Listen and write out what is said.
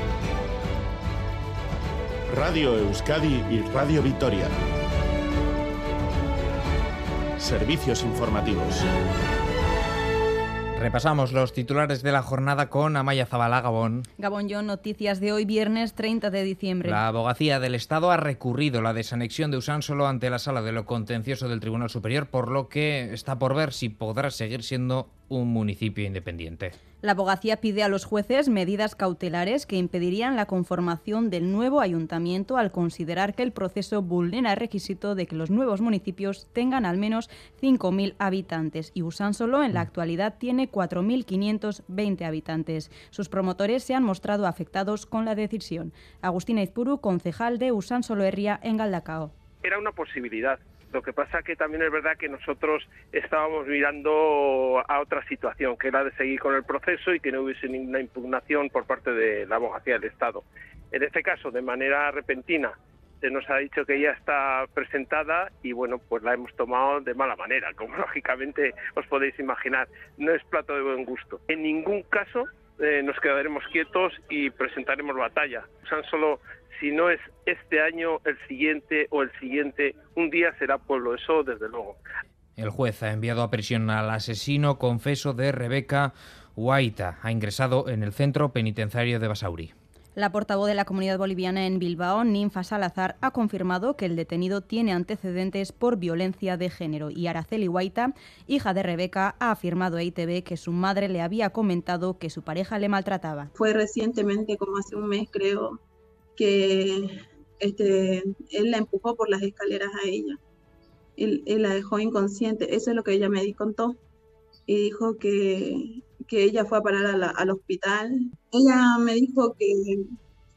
Radio Euskadi y Radio Vitoria. Servicios informativos. Repasamos los titulares de la jornada con Amaya Zabala, Gabón. Gabón John, noticias de hoy, viernes 30 de diciembre. La abogacía del Estado ha recurrido la desanexión de Usánsolo ante la sala de lo contencioso del Tribunal Superior, por lo que está por ver si podrá seguir siendo un municipio independiente. La abogacía pide a los jueces medidas cautelares que impedirían la conformación del nuevo ayuntamiento al considerar que el proceso vulnera el requisito de que los nuevos municipios tengan al menos 5.000 habitantes y Usánsolo en la actualidad tiene 4.520 habitantes. Sus promotores se han mostrado afectados con la decisión. Agustina Izpuru, concejal de Usánsolo Herria en Galdacao. Era una posibilidad lo que pasa que también es verdad que nosotros estábamos mirando a otra situación, que era de seguir con el proceso y que no hubiese ninguna impugnación por parte de la abogacía del Estado. En este caso, de manera repentina, se nos ha dicho que ya está presentada y bueno, pues la hemos tomado de mala manera, como lógicamente os podéis imaginar. No es plato de buen gusto. En ningún caso eh, nos quedaremos quietos y presentaremos batalla. Solo si no es este año, el siguiente o el siguiente, un día será pueblo, eso desde luego. El juez ha enviado a prisión al asesino confeso de Rebeca Huaita. Ha ingresado en el centro penitenciario de Basauri. La portavoz de la comunidad boliviana en Bilbao, Ninfa Salazar, ha confirmado que el detenido tiene antecedentes por violencia de género y Araceli Huaita, hija de Rebeca, ha afirmado a ITV que su madre le había comentado que su pareja le maltrataba. Fue recientemente, como hace un mes creo, que este, él la empujó por las escaleras a ella. Él, la dejó inconsciente. Eso es lo que ella me contó. Y dijo que, que ella fue a parar al hospital. Ella me dijo que,